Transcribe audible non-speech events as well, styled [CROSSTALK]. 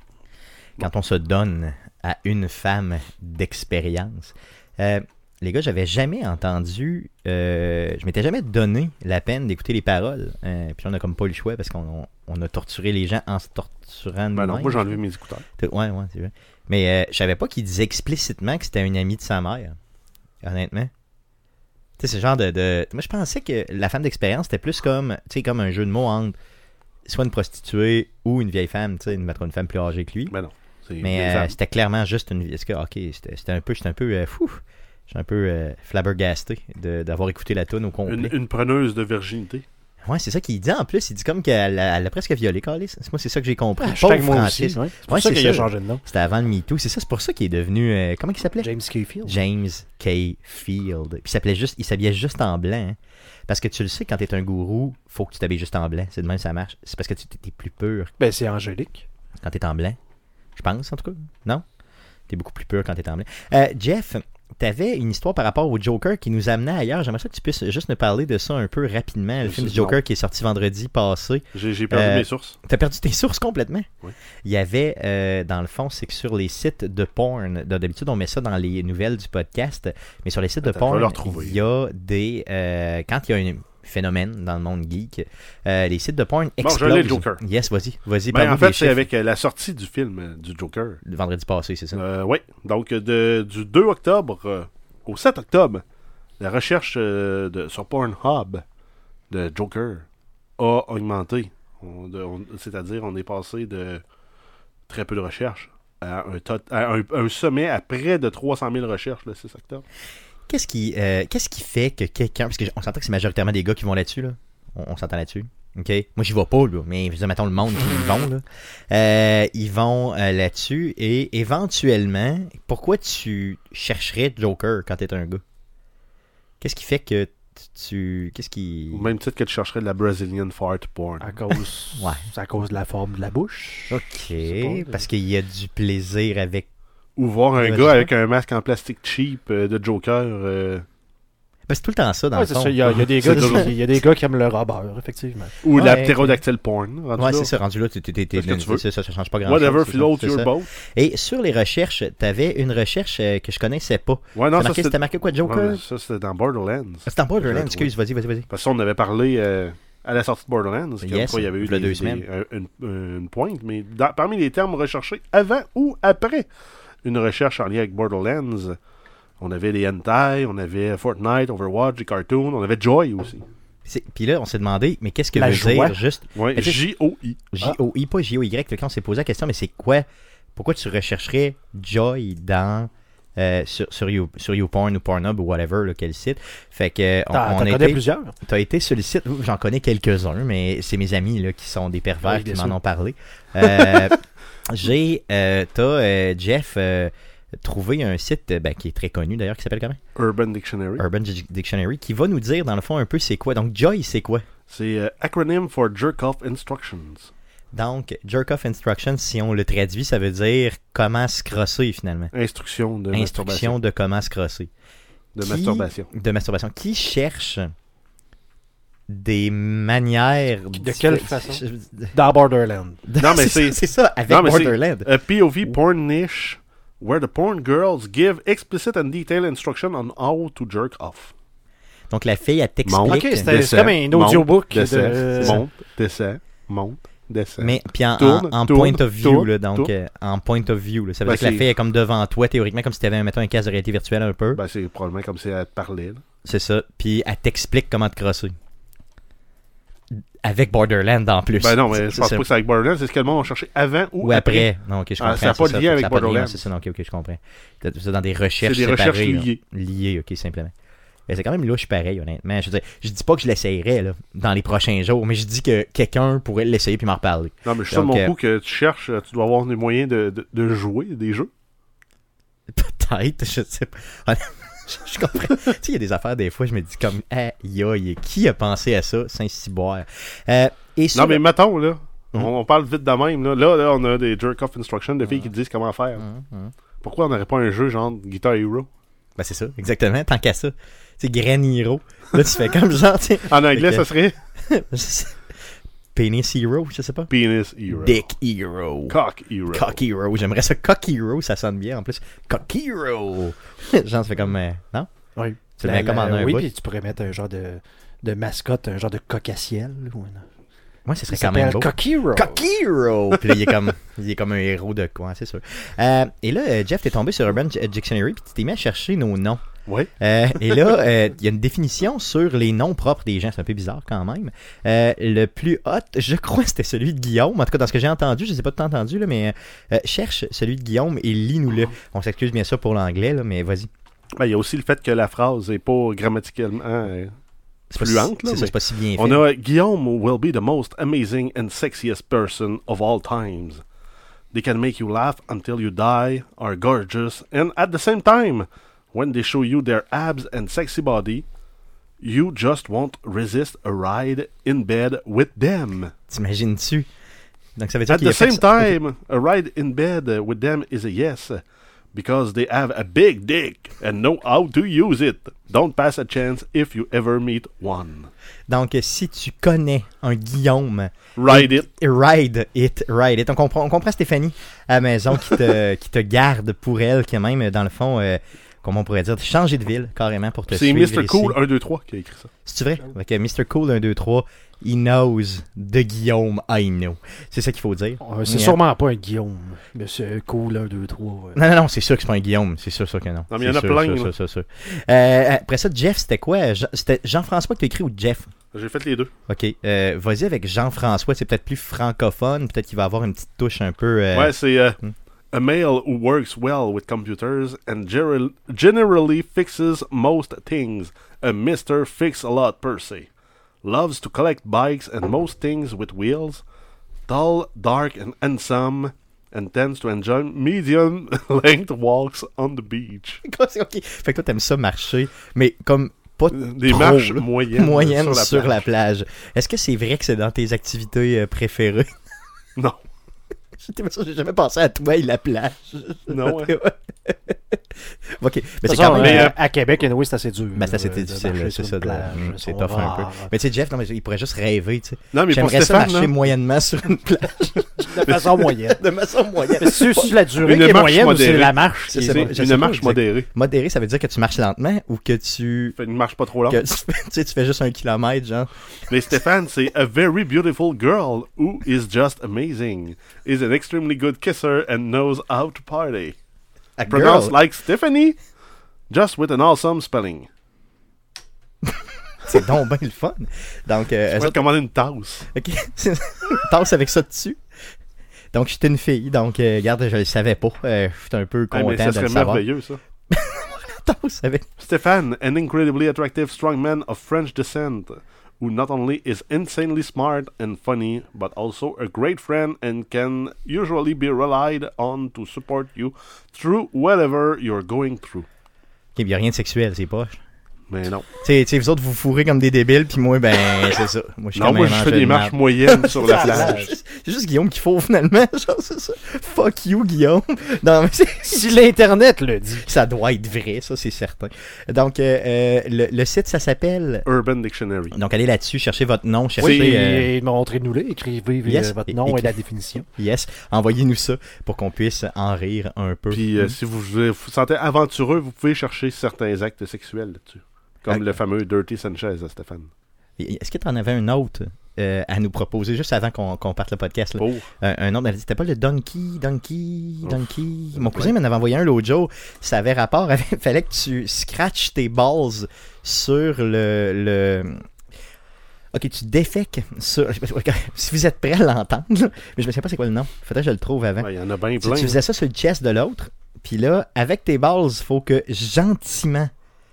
Quand on se donne à une femme d'expérience, euh, les gars, j'avais jamais entendu, euh, je m'étais jamais donné la peine d'écouter les paroles. Euh, puis on a comme pas eu le choix parce qu'on on- on a torturé les gens en se torturant. Ben non, nous-mêmes. moi j'ai enlevé mes écouteurs. T'as- Ouais, ouais, c'est vrai. Mais euh, je savais pas qu'il disait explicitement que c'était une amie de sa mère. Honnêtement. Tu sais, ce genre de, de- Moi, je pensais que la femme d'expérience, c'était plus comme, tu sais, comme un jeu de mots entre soit une prostituée ou une vieille femme, tu sais, une, mettons, une femme plus âgée que lui. Ben non. C'est Mais des euh, femmes. c'était clairement juste une. Est-ce que, ok, c'était c'était un peu. J'étais un peu. euh, fou. J'étais un peu euh, flabbergasté de- d'avoir écouté la toune au complet. une, une preneuse de virginité. Ouais, c'est ça qu'il dit en plus. Il dit comme qu'elle a, elle a presque violé, Carlis. Moi, c'est ça que j'ai compris. Hashtag Pauvre moi Francis. aussi. ouais. C'est pour Ouais, ça c'est qu'il a ça. changé de nom. C'était avant le MeToo. C'est ça, c'est pour ça qu'il est devenu. euh, comment il s'appelait James Kayfield. James K. Field. Puis il s'appelait juste, il s'habillait juste en blanc. hein. Parce que tu le sais, quand t'es un gourou, faut que tu t'habilles juste en blanc. C'est de même que ça marche. C'est parce que tu t'es plus pur Ben, c'est Angélique. quand t'es en blanc. Je pense, en tout cas. Non? T'es beaucoup plus pur quand t'es en blanc. Euh, Jeff, t'avais une histoire par rapport au Joker qui nous amenait ailleurs. J'aimerais ça que tu puisses juste nous parler de ça un peu rapidement. Le Je film sais- du Joker qui est sorti vendredi passé. J'ai j'ai perdu Euh, mes sources. T'as perdu tes sources complètement. Oui. Il y avait, euh, dans le fond, c'est que sur les sites de porn, d- d'habitude on met ça dans les nouvelles du podcast, mais sur les sites Attends, je vais de le porn, retrouver. il y a des... euh, quand il y a un phénomène dans le monde geek, euh, les sites de porn Bon, je explosent. l'ai, le Joker. Yes, vas-y, vas-y. Ben, parle-nous en des fait, c'est chiffres. avec euh, la sortie du film euh, du Joker. Le vendredi passé, c'est ça. Euh, oui, donc euh, de- du 2 octobre euh, au 7 octobre, la recherche euh, de, sur Pornhub de Joker a augmenté. On- de- on- C'est-à-dire, on est passé de très peu de recherches à un, tot- à un- un sommet à près de 300 000 recherches le 6 octobre. Qu'est-ce qui, euh, qu'est-ce qui fait que quelqu'un. Parce qu'on s'entend que c'est majoritairement des gars qui vont là-dessus, là. On, on s'entend là-dessus. OK? Moi, j'y vais pas, là. Mais, je veux dire, mettons, le monde qui y vont, là. Euh, ils vont euh, là-dessus. Et éventuellement, pourquoi tu chercherais Joker quand t'es un gars? Qu'est-ce qui fait que tu- tu. Qu'est-ce qui. Au même titre que tu chercherais de la Brazilian fart porn. À cause, Ouais. c'est à cause de la forme de la bouche. OK. Parce qu'il y a du plaisir avec. Ou voir un Ouais, gars c'est avec un masque en plastique cheap euh, de Joker. euh, Ben, c'est tout le temps ça, dans Ouais, le c'est fond. ça. Il y, a- il y a des C'est gars drôle. qui- il y a des gars qui aiment le robeur, effectivement. ou Ouais, la ok. ptérodactyle porn. rendu Ouais, là. c'est ça. Rendu là, tu t'es. Fais ce que tu veux. Ça, ça change pas grand-chose. Whatever c'est ça, floats c'est your ça. boat. Et sur les recherches, t'avais une recherche euh, que je connaissais pas. Ouais, T'as non, ça marqué- c'était C'était marqué quoi, Joker Ouais, ça, c'était dans Borderlands. Ah, C'est en Je l'ai Borderlands, trouvé. excuse, vas-y, vas-y, vas-y. Parce qu'on avait parlé euh, à la sortie de Borderlands. comme Yes, quoi il y avait eu il y a des- deux des- semaines. un- une, une pointe, mais dans- parmi les termes recherchés avant ou après une recherche en lien avec Borderlands, on avait les hentai, on avait Fortnite, Overwatch, les cartoons, on avait Joy aussi. C'est- Puis là, on s'est demandé, mais qu'est-ce que La veut joie. dire juste Ouais, Mais tu- J-O-I. J-O-I, pas J-O-Y Quand on s'est posé la question, mais c'est quoi Pourquoi tu rechercherais Joy dans. euh, sur, sur, You- sur YouPorn ou Pornhub ou whatever, là, quel site. Fait que, euh, on, T'en on t'en a connais été- plusieurs. T'as été sur le site, Ouh, j'en connais quelques-uns, mais c'est mes amis là, qui sont des pervers Oui, qui bien m'en sûr. ont [LAUGHS] parlé. Euh, J'ai, euh, t'as euh, Jeff euh, trouvé un site euh, ben, qui est très connu d'ailleurs, qui s'appelle comment Urban Dictionary. Urban Dig- Dictionary, qui va nous dire dans le fond un peu c'est quoi. Donc Joy, c'est quoi C'est euh, acronym for Jerk Off Instructions. Donc Jerk Off Instructions, si on le traduit, ça veut dire comment se crosser finalement. Instruction de masturbation. Instruction de comment se crosser. De Qui- masturbation. De masturbation. Qui cherche des manières. De quelle diffé- [LAUGHS] façon? Dans Borderland. Non, mais ça, [LAUGHS] c'est- c'est ça, avec Non, mais c'est- Borderland. A POV porn niche where the porn girls give explicit and detailed instruction on how to jerk off. Donc la fille, elle Monte, t'explique. Ok, c'était- c'est comme un monte, audiobook de- Descend, C'est ça. monte, descend, monte, descend. mais puis en, Tourne, en- en tourne, point of view, tourne, là, donc tourne. euh, en point of view, là, ça veut Ben, dire que la c'est- fille est comme devant toi théoriquement, comme si tu avais mettons, un casque de réalité virtuelle un peu. Ben, c'est probablement comme si elle te parlait. là. C'est ça. Puis elle t'explique comment te crosser. Avec Borderland en plus. Ben non, mais C'est- je pense c'est- pas que c'est avec Borderlands. C'est ce que le monde a cherché avant ou, Ou après. Non, ok, je comprends. Ah, ça a c'est pas de lien Fait que avec ça a pas de Borderlands. C'est ça, non, ok, ok, je comprends. Peut-être que C'est dans des recherches C'est des séparées, recherches là. liées. Liées, ok, simplement. Mais c'est quand même louche pareil, honnêtement. Je veux dire, je dis pas que je l'essayerais là, dans les prochains jours, mais je dis que quelqu'un pourrait l'essayer puis m'en reparler. [LAUGHS] Non, mais je suis sûr de Donc, euh, mon coup que tu cherches, euh, tu dois avoir des moyens de, de, de jouer des jeux. Peut-être, je sais pas. [LAUGHS] Honnêtement, Je je comprends. [LAUGHS] tu sais, il y a des affaires, des fois, je me dis comme, aïe, aïe, qui a pensé à ça, Saint-Cyboire? Euh, et sur- Non, mais mettons, là, Mhm. On, on parle vite de même. Là, là, là, on a des jerk-off instructions de filles qui disent comment faire. Hum, hum. Pourquoi on n'aurait pas un jeu genre Guitar Hero Ben, c'est ça, exactement. Tant qu'à ça. Tu sais, Grand Hero. Là, tu fais comme genre, tu En anglais, Ok. ça serait sais. Penis Hero, je sais pas. Penis Hero. Dick Hero. Cock Hero. Cock Hero. J'aimerais ça. Cock Hero, ça sonne bien en plus. Cock Hero. [LAUGHS] genre, tu fais comme. euh, non? Oui. Tu le mets comme en un Oui, bout. puis tu pourrais mettre un genre de, de mascotte, un genre de coq à ciel. Ou un... Moi, ce serait Ça quand même s'appelle beau. Cock Hero. Cock Hero! Puis là, il est comme, il est comme un héros de quoi, c'est sûr. Euh, et là, euh, Jeff, t'es tombé sur Urban J- Dictionary, puis tu t'es mis à chercher nos noms. Oui. Euh, et là, euh, il y a une définition sur les noms propres des gens. C'est un peu bizarre quand même. Euh, le plus hot, je crois, [LAUGHS] c'était celui de Guillaume. En tout cas, dans ce que j'ai entendu, je ne sais pas de t'as entendu, là, mais euh, euh, cherche celui de Guillaume et lis-nous-le. On s'excuse bien sûr pour l'anglais, là, mais vas-y. Ben, il y a aussi le fait que la phrase est pas grammaticalement. euh, C'est pas Fluente, si- là, c'est ça, mais c'est pas si bien fait. on a Guillaume will be the most amazing and sexiest person of all times. They can make you laugh until you die, are gorgeous, and at the same time, when they show you their abs and sexy body, you just won't resist a ride in bed with them. T'imagines-tu? Donc, ça veut dire At qu'il a the fait same ça- time, a ride in bed uh, with them is a yes, uh, because they have a big dick and know how to use it. Don't pass a chance if you ever meet one. Donc, si tu connais un Guillaume, Ride it. ride it, ride it. On comprend, on comprend Stéphanie à la maison qui [LAUGHS] te, qui te garde pour elle, qui a même, dans le fond, euh, comment on pourrait dire, changer de ville carrément pour te C'est suivre Mr. ici. Cool 123 qui a écrit ça. C'est vrai? Avec euh, Mr. Cool 1, 2, 3, he knows de Guillaume, I know. C'est ça qu'il faut dire. Euh, C'est Yeah. sûrement pas un Guillaume. Mais c'est cool, un, deux, trois. Non, non, non, c'est sûr que c'est pas un Guillaume. C'est sûr, sûr que non. Non, mais il y en C'est a sûr, plein, sûr, là. sûr, sûr, sûr. Euh, après ça, Jeff, c'était quoi? Je- C'était Jean-François que tu écrit ou Jeff? J'ai fait les deux. Ok, euh, vas-y avec Jean-François, c'est peut-être plus francophone, peut-être qu'il va avoir une petite touche un peu... euh, ouais, c'est euh, hmm. A male who works well with computers and geral- generally fixes most things. A Mr. Fix-A-Lot per se. Loves to collect bikes and most things with wheels. Tall, dark and handsome. And tends to enjoy [LAUGHS] medium-length walks on the beach. [LAUGHS] ok. Fait que toi, t'aimes ça marcher, mais comme pas Des Trop, marches là. moyennes, moyenne euh, sur la plage. plage. Est-ce que c'est vrai que c'est dans tes activités euh, préférées? [LAUGHS] Non. J'étais pas sûr, j'ai jamais pensé à toi et la plage. [LAUGHS] Non, hein. ok, mais c'est De toute façon, quand même... mais, euh, euh, à Québec, anyway, c'est assez dur. Ben, c'est assez euh, de difficile, marcher c'est sur ça, une de- plage. mm, Ils c'est sont tough un peu. rares. Mais tu sais, Jeff, non, mais il pourrait juste rêver, tu sais. Non, mais pour J'aimerais ça Stéphane, hein. marcher non. moyennement sur une plage, De façon moyenne. de façon moyenne. Mais c'est c'est la durée Une qui est marche moyenne ou c'est modérée. la marche? C'est qui est- ça, C'est je sais une pas, marche exact. modérée. [LAUGHS] Modéré, ça veut dire que tu marches lentement ou que tu... Fait une marche pas trop longue. que [LAUGHS] tu fais- tu sais, tu fais juste un kilomètre, genre. Mais Stéphane, c'est A very beautiful girl who is just amazing, is an extremely good kisser and knows how to party. A Pronounced girl. like Stephanie, just with an awesome spelling. C'est donc bien le fun. Donc, euh, Je elles vais te commander une tasse. Ok, [LAUGHS] c'est- tasse avec ça dessus. Donc, j'étais une fille, donc, euh, regarde, je le savais pas. Euh, j'étais un peu Ah, content mais ça de le serait savoir. merveilleux, ça. [LAUGHS] Tasse avec. Stéphane, an incredibly attractive strong man of French descent, who not only is insanely smart and funny, but also a great friend and can usually be relied on to support you through whatever you're going through. Ok, y a rien de sexuel, c'est pas. Mais non. Tu sais- tu sais, vous autres, vous fourrez comme des débiles, puis moi, ben, [LAUGHS] c'est ça. Moi, je suis Non, comme moi, un je ange fais de des merde. marches moyennes sur [LAUGHS] la C'est la plage. plage. C'est juste- c'est juste Guillaume qu'il faut, finalement. [LAUGHS] Genre, c'est ça. Fuck you, Guillaume. [LAUGHS] Non, mais c'est- Si l'Internet le dit. ça doit être vrai, ça, c'est certain. Donc, euh, euh, le, le site, ça s'appelle. Urban Dictionary. Donc, allez là-dessus, cherchez votre nom, cherchez. Oui, euh, et montrez-nous-le, écrivez euh, Yes. votre Et- nom écri- et la définition. Yes, envoyez-nous ça pour qu'on puisse en rire un peu. Puis euh, Mm. si vous vous vous sentez aventureux, vous pouvez chercher certains actes sexuels là-dessus. Comme Ok. le fameux Dirty Sanchez à Stéphane. Et Est-ce que tu en avais un autre euh, à nous proposer juste avant qu'on qu'on parte le podcast? là? Oh, Un, un autre, elle dit, c'était pas le Donkey, Donkey, Ouf. Donkey. Mon cousin Ouais. m'en avait envoyé un l'autre jour. Ça avait rapport avec. [LAUGHS] fallait que tu scratches tes balls sur le. le... Ok, tu défèques sur. [LAUGHS] si vous êtes prêts à l'entendre, là, mais je me sais pas c'est quoi le nom. Faudrait que je le trouve avant. ben, il y en a bien Tu, plein. tu faisais ça sur le chest de l'autre, puis là, avec tes balls, faut que gentiment